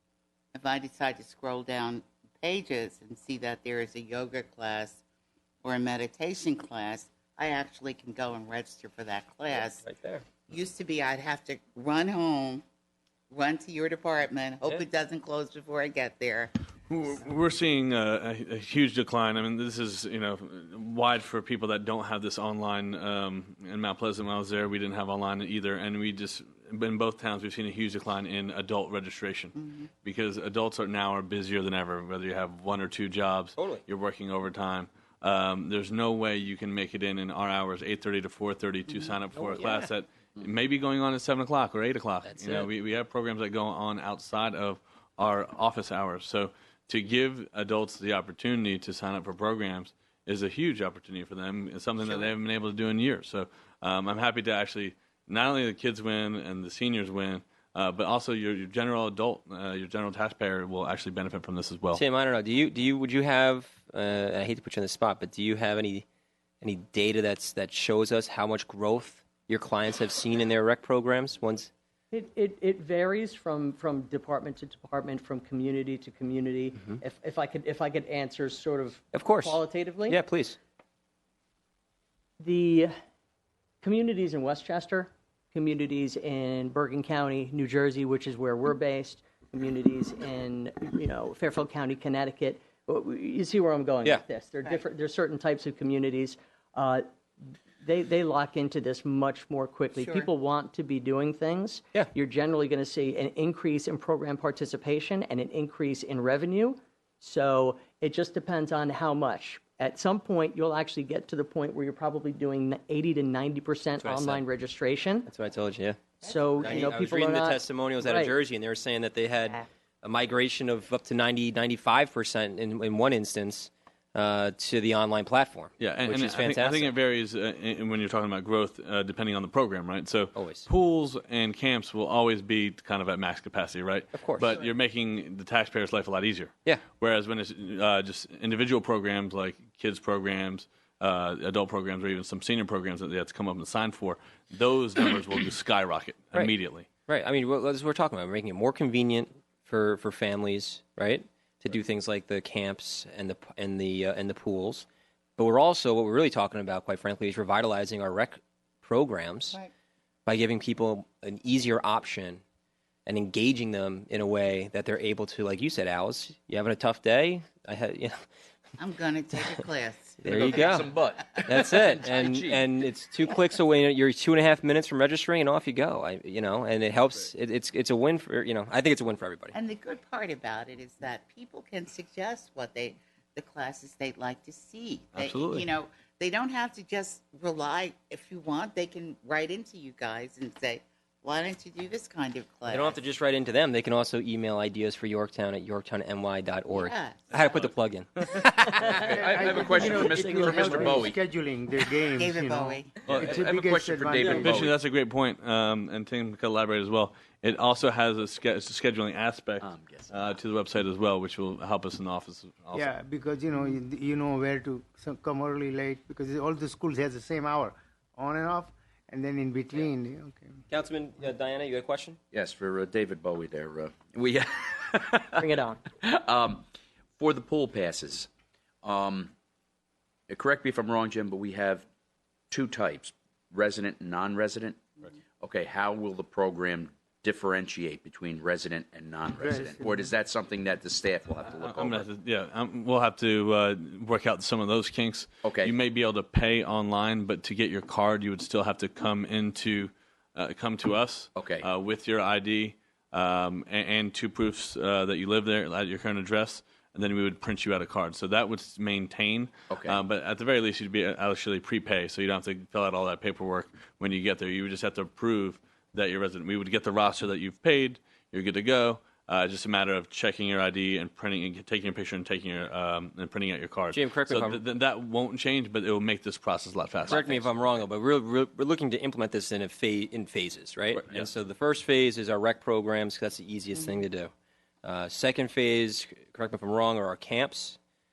if I decide to scroll down pages and see that there is a yoga class or a meditation class, I actually can go and register for that class. Right there. Used to be I'd have to run home, run to your department, hope Yeah. it doesn't close before I get there. We're we're seeing a, a, a huge decline. I mean, this is you know wide for people that don't have this online. Um, in Mount Pleasant, when I was there, we didn't have online either, and we just in both towns we've seen a huge decline in adult registration Mm-hmm. because adults are now are busier than ever. Whether you have one or two jobs, Totally. you're working overtime. Um, there's no way you can make it in in our hours, 8:30 to 4:30, to Mm-hmm. sign up for a class that may be going on at seven o'clock or eight o'clock. Oh, That's you know, it. we, we have programs that go on outside of our office hours. So to give adults the opportunity to sign up for programs is a huge opportunity for them. It's something that they haven't been able to do in years. So um, I'm happy to actually not only the kids win and the seniors win, uh, but also your, your general adult, uh, your general taxpayer will actually benefit from this as well. Tim, I don't know. Do you do you would you have? Uh, and I hate to put you on the spot, but do you have any any data that's that shows us how much growth your clients have seen in their rec programs? Once It, it, it varies from, from department to department, from community to community. If, if I could if I could answer sort of Mm-hmm. Of course. qualitatively, yeah, please. the communities in Westchester, communities in Bergen County, New Jersey, which is where we're based, communities in you know Fairfield County, Connecticut. uh, You see where I'm going Yeah. with this? There are different. There's certain types of communities. Uh, they they lock into this much more quickly. Sure. People want to be doing things. Yeah. You're generally going to see an increase in program participation and an increase in revenue. So it just depends on how much. At some point, you'll actually get to the point where you're probably doing 80 to 90 percent what I said. online registration. That's what I told you. Yeah. so I, you know, I was people reading the are not, testimonials out of Right. Jersey, and they were saying that they had Yeah. a migration of up to 90, 95 percent in, in one instance uh, to the online platform. Yeah, and, which and is I, think, I fantastic. think it varies uh, in, in when you're talking about growth, uh, depending on the program, right? So Always. pools and camps will always be kind of at max capacity, right? Of course. But you're making the taxpayer's life a lot easier. Yeah. Whereas when it's uh, just individual programs like kids programs, uh, adult programs, or even some senior programs that they have to come up and sign for, those numbers will just skyrocket Right. immediately. Right. I mean, well, that's what we're talking about. We're making it more convenient for, for families, right, to do things like the camps and the p- and the uh, and the pools. But we're also what we're really talking about, quite frankly, is revitalizing our rec programs Right. by giving people an easier option and engaging them in a way that they're able to, like you said, Alice, you having a tough day. I had, you know, I'm going to take a class. there you Go kick go. Some butt. That's it. Tai and Chi. and it's two clicks away. You're two and a half minutes from registering, and off you go. I, you know, and it helps. It, it's it's a win for you know. I think it's a win for everybody. And the good part about it is that people can suggest what they, the classes they'd like to see. They- Absolutely. You know, they don't have to just rely, if you want, they can write into you guys and say, why don't you do this kind of class? They don't have to just write into them. They can also email ideas for Yorktown at yorktownny.org. Yes. I had to put the plug in. I, I have a question You know, for Mr. it will For help Mr. in Bowie. Scheduling the games. David you know. Bowie. Well, It's I- the I have a biggest question for David advantage. Bowie. Fishing, that's a great point, um, and Tim could elaborate as well. It also has a, sch- a scheduling aspect uh, to the website as well, which will help us in the office. Also. Yeah, because you know you, you know where to so- come early, late because all the schools have the same hour, on and off, and then in between. Okay. Councilman uh, Diana, you had a question? Yes, for uh, David Bowie there. Uh, we Bring it on. um, for the pool passes. Um, uh, correct me if I'm wrong, Jim, but we have two types: resident and non-resident. Okay, how will the program differentiate between resident and non-resident, or is that something that the staff will have to look I'm over? gonna have to, yeah, um we'll have to uh, work out some of those kinks. Okay. You may be able to pay online, but to get your card, you would still have to come into, uh, come to us. Okay. Uh, with your ID um, and, and two proofs uh, that you live there at your current address, and then we would print you out a card. So that would s- maintain. Okay. Uh, but at the very least, you'd be uh, actually prepay, so you don't have to fill out all that paperwork when you get there. You would just have to prove that you're resident. We would get the roster that you've paid. You're good to go. Uh, it's just a matter of checking your ID and printing and taking a picture and taking your um, and printing out your card. Jim, correct me so if I'm- th- th- that won't change, but it will make this process a lot faster. Correct me if I'm wrong, though, but we're, we're, we're looking to implement this in a phase, in phases, right? yeah. And so the first phase is our rec programs. 'cause that's the easiest thing to do. Uh, second phase, c- correct me if I'm wrong, are our camps.